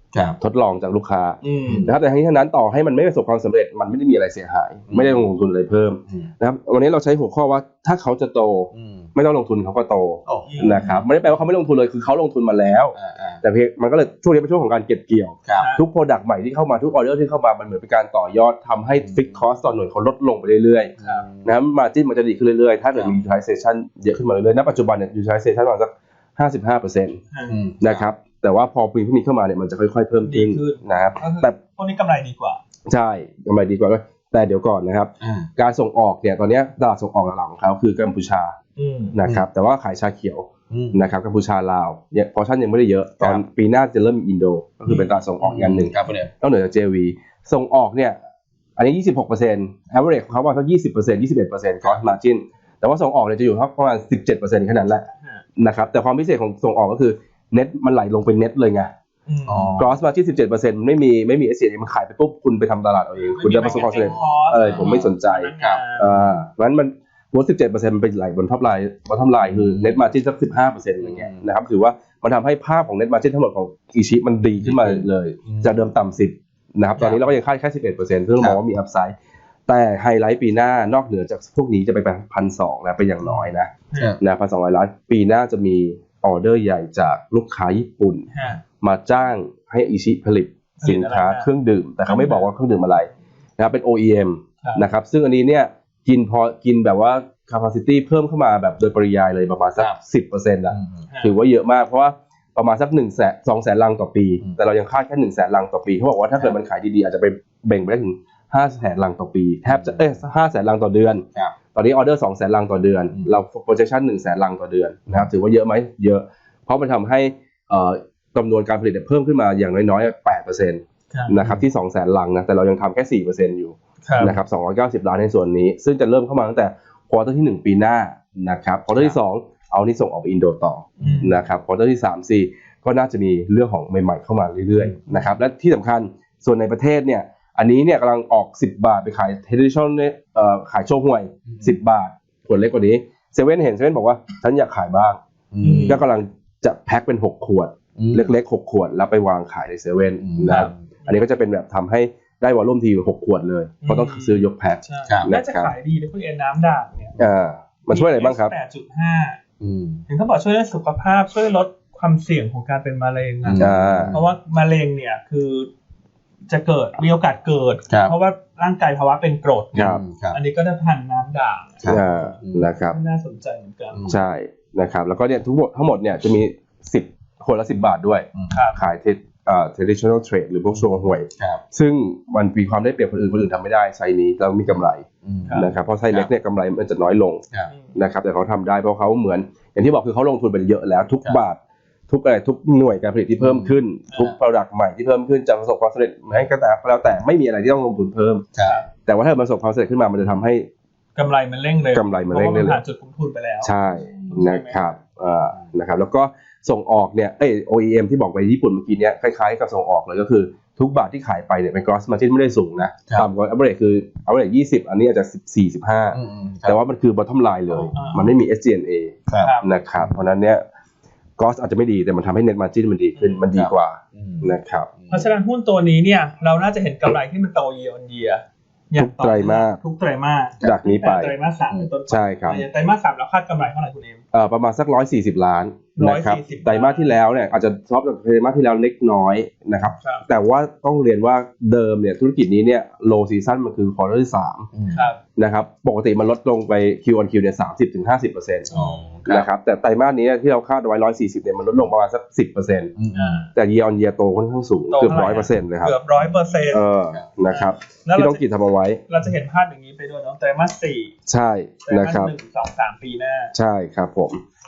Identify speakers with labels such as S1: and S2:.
S1: ทดลองจากลูกค้า
S2: อืม
S1: นะครับแต่ทั้งนี้ทั้งนั้นต่อให้มันไม่ประสบความสำเร็จ มันไม่ได้มีอะไรเสียหาย ไม่ได้ลงทุนอะไรเพิ่ม
S3: อืม
S1: นะครับวันนี้เราใช้หัวข้อว่าถ้าเขาจะโต
S3: อืม
S1: ไม่ต้องลงทุนเขาก็โต
S3: โอ้โห
S1: นะครับไม่ได้แปลว่าเขาไม่ลงทุนเลยคือเขาลงทุนมาแล้ว
S3: อ่าอ่า
S1: แต่เพียงมันก็เลยช่วงนี้เป็นช่วงของการเก็บเกี่ยว
S3: ครับ
S1: ทุกโปรดักต์ใหม่ที่เข้ามาทุกออเดอร์ที่เข้ามามันเหมือนเป็นการต่อยอดทำให้ฟิกคอสต่อหน่วยเขาลดลงไปเรื่อยๆนะครับมาจิ้นมันจะดีขึ้นเรื่อยๆ ถ้าเกิดมี utilization เยอะขึ้นมาเรื่อยๆณปัจจุบันเนี่ย utilization ประมาณสัก55เปอร์เซ็นต์
S3: อืม
S1: นะครับ แต่ว่าพอปีพวกนี้เข้ามาเนี่ยมันจะค่อย ๆ เพิ่มขึ้น
S2: ดีขึ้น
S1: นะครับ
S2: ก็คือ
S1: แต่
S2: พวกนี้กำไรดีกว่า
S1: ใช่กำไรดีกว่าด้วยแต่เดี๋ยวก่อนนะครับ
S3: อ่า
S1: การส่งออกเนี่ยตอนเนี้ยตลาดส่งออกหลักๆของเขาคือกัมพูชา
S2: อืม
S1: นะครับแต่ว่าขายชาเขียว
S3: อืม
S1: นะครับกัมพูชาลาวเนี่ยพอชั่นยังไม่ได้เยอะตอน
S3: ครับ
S1: ปีหน้าจะเริ่มมีอินโด ก็คือเป็นตลาดส่งออกอีกอันหนึ่ง
S3: ครับเนี่ย
S1: นอกเหนือจาก JV ส่งออกเนี่ย อันนี้ 26% average ของเขาว่าสัก20% 21% gross margin แต่ว่าส่งออกเนี่ยจะอยู่ที่ประมาณ 17%แค่นั้นแหละ
S2: ฮะ
S1: นะครับ แต่ความพิเศษของส่งออกก็คือ net มันไหลลงเป็น net เลยไง
S2: อืม
S3: อ๋อ
S1: gross margin 17%มันไม่มีไม่มี s อ a มันขายไปปุ๊บคุณไปทำตลาดเอาเองคุณจะประสบความสำเร็จเออผมไม่สนใจ
S3: ครับ
S1: อ่าเพราะฉะนั้นมันลด17%มันไปไหลบนท็อปไลน์บนท็อปไลน์คือ net margin สัก15%อย่างเงี้ยนะครับถือว่ามันทำให้ภาพของ net margin ทั้งหมดของอีชิมันดีขึ้นมาเลย
S3: อืม
S1: จากเดิมต่ำ10นะครับตอนนี้เราก็ยังคาดแค่11%ซึ่งเรามองว่ามี upside แต่ไฮไลท์ปีหน้านอกเหนือจากพวกนี้จะไปเป็นพันสองนะเป็นอย่างน้อยนะ
S3: ครับ
S1: นะพันสองร้อยล้านปีหน้าจะมี ออเดอร์ใหญ่จากลูกค้าญี่ปุ่น
S2: ฮะ
S1: มาจ้างให้อิชิผลิตสินค้า
S2: ผลิตอะไรนะ
S1: เครื่องดื่ม แต่เขาไม่บอกว่าเครื่องดื่มอะไรนะครับเป็น OEM
S2: ครับ
S1: นะครับซึ่งอันนี้เนี่ยกินพอกินแบบว่า capacity เพิ่มเข้ามาแบบโดยปริยายเลยประมาณสัก
S3: ครับ
S1: สิบเปอร์เซ็นต์ละ
S3: อืม
S1: ถือว่าเยอะมากเพราะว่าประมาณสักหนึ่งแสนสองแสนลังต่อปี
S3: อืม
S1: แต่เรายังคาดแค่หนึ่งแสนลังต่อปีเขาบอกว่าถ้าเกิดมันขายดีๆ อาจจะไปเบ่งไปได้ถึงห้าแสนลังต่อปี แทบจะเอ้ยห้าแสนลังต่อเดือน
S3: ครับ
S1: ตอนนี้ออเดอร์สองแสนลังต่อเดือน
S3: อืม
S1: เรา projection หนึ่งแสนลังต่อเดือนนะครับถือว่าเยอะไหมเยอะ เพราะมันทำให้เอ่อจำนวนการผลิตเนี่ยเพิ่มขึ้นมาอย่างน้อยๆแปดเปอร์เซ็นต์
S2: ครับ
S1: นะครับที่สองแสนลังนะแต่เรายังทำแค่สี่เปอร์เซ็นต์อยู่
S2: ครับ
S1: นะครับ290ล้านในส่วนนี้ ซึ่งจะเริ่มเข้ามาตั้งแต่ควอเตอร์ที่1ปีหน้านะครับควอเตอร์ที่2เอานี่ส่งออกไปอินโดต่อ
S2: อืม
S1: นะครับควอเตอร์ที่3 4ก็น่าจะมีเรื่องของใหม่ ๆ เข้ามาเรื่อยๆนะครับและที่สำคัญส่วนในประเทศเนี่ย อันนี้เนี่ยกำลังออก 10 บาทไปขายเทเลวิชั่นเนี่ยเอ่อขายโชว์ห่วย 10 บาทขวดเล็กกว่านี้เซเว่นเห็นเซเว่นบอกว่าฉันอยากขายบ้าง
S3: อืม
S1: ก็กำลังจะแพ็คเป็น 6 ขวด เล็กๆ 6 ขวด แล้วไปวางขายในเซเว่น
S3: อืม
S1: นะครับอันนี้ก็จะเป็นแบบทำให้ได้วอลลุ่มทีหกขวดเลยเพราะต้องซื้อยกแพ็ค
S2: ใช่
S3: ครับ
S2: น่าจะขายดีนะคุณเอ็นน้ำด่างเนี่ย
S1: อ่ามันช่วยอะไรบ้างครับ
S2: แปดจุดห้า
S3: อืม
S2: ถึงเขาบอกช่วยเรื่องสุขภาพช่วยลดความเสี่ยงของการเป็นมะเร็งอะ
S3: อืม
S1: อ่า
S2: เพราะว่ามะเร็งเนี่ยคือ จะเกิดมีโอกาสเกิด
S3: ครับ
S2: เพราะว่าร่างกายภาวะเป็นกรด
S1: ครับ
S3: ครับ
S2: อันนี้ก็ได้พันน้ำด่าง
S3: ครับ
S1: อ่านะครับ
S2: น่าสนใจเหมือนกัน
S3: อืม
S1: ใช่นะครับ แล้วก็เนี่ยทั้งหมดทั้งหมดเนี่ยจะมี 10 คนละ 10 บาทด้วย
S2: ครับ
S1: ขายเทสอ่า traditional trade หรือพวกช่วงห่วย
S3: ครับ
S1: ซึ่งมันมีความได้เปรียบคนอื่นคนอื่นทำไม่ได้ไซส์นี้แล้วมีกำไร
S3: อืม
S2: ครับ
S1: นะครับเพราะไซส์เล็กเนี่ยกำไรมันจะน้อยลง
S3: ครับ
S1: นะครับแต่เขาทำได้เพราะเขาเหมือน อย่างที่บอกคือเขาลงทุนไปเยอะแล้วทุก
S3: ครับ
S1: บาท ทุกอะไรทุกหน่วยการผลิตที่เพิ่มขึ้น ทุก product ใหม่ที่เพิ่มขึ้นจะประสบความสำเร็จไหมก็แต่แล้วแต่ไม่มีอะไรที่ต้องลงทุนเพิ่ม
S3: ครับ
S1: แต่ว่าถ้ามันประสบความสำเร็จขึ้นมามันจะทำให้
S2: กำไรมันเร่งเร็ว
S1: กำไรมันเร่งเร็ว
S2: พาะว่าผ่านจุดคุ้มทุนไปแล้ว
S1: ใช่นะครับอ่านะครับแล้วก็ส่งออกเนี่ยเอ้ย OEM ที่บอกไปญี่ปุ่นเมื่อกี้เนี้ยคล้ายๆกับส่งออกเลยก็คือทุกบาทที่ขายไปเนี่ยเป็น gross margin ไม่ได้สูงนะครับ ต่ำกว่า average คือ average 20 อันนี้อาจจะ 14 15
S3: อืมอืมครับ
S1: แต่ว่ามันคือ bottom line เลย
S2: อ่ามั
S1: มันไม่มี SG&A
S3: ครับ
S2: ครับ
S1: นะครับ เพราะฉะนั้นเนี่ย gross อาจจะไม่ดีแต่มันทำให้ net margin มันดีขึ้นมันดีกว่า
S3: อืม
S1: นะครับ
S2: เพราะฉะนั้นหุ้นตัวนี้เนี่ยเราน่าจะเห็นกำไรที่มันโต year on year อย่างต่อ
S1: ทุกไตรมาส
S2: ทุกไตรมาส
S1: จากนี้ไป
S2: แต่ไตรมาสสามเป็นต้นไป
S1: ใช่ครับ
S2: อย่างไตรมาสสามเราคาดกำไรเท่าไหร่คุณเอม
S1: เอ่อประมาณสัก 140 ล้านนะครับ
S2: 140
S1: ไตรมาสที่แล้วเนี่ยอาจจะซอฟต์จากไตรมาสที่แล้วเล็กน้อยนะครับ
S2: ครับ
S1: แต่ว่าต้องเรียนว่าเดิมเนี่ยธุรกิจนี้เนี่ยโลซีซั o นมันคือควอเตอร์ที่สาม
S2: ครับ
S1: นะครับปกติมันลดลงไป Q on Q เนี่ยสามสิบถึงห้าสิบเปอร์เซ็นต์
S3: อ๋อ
S1: นะครับแต่ไตรมาสนี้ที่เราคาดเอาไว้ร้อยสี่สิบเนี่ยมันลดลงประมาณสักสิบเปอร์เซ็นต์
S3: อืม
S2: อ่า
S1: แต่ year on year โตค่อนข้างสูง
S2: โต
S1: เกือบ
S2: เท่าไหร่
S1: ร้อยเปอร์เซ็นต์เลยครับ
S2: เกือบร้อยเปอร์เซ็นต์
S1: เออนะครับ
S2: แล้ว
S1: ที่
S2: เรา
S1: ต้องกิจทำเอาไว้
S2: เราจะเห็นภาพอย่างนี้ไปด้วยเนาะไตรมาสสี่
S1: ใช่
S2: ไตรมา
S1: นะ
S2: ส
S1: ครับ
S2: หนึ่งสองสามปีหน้า
S1: ใช่ครับผม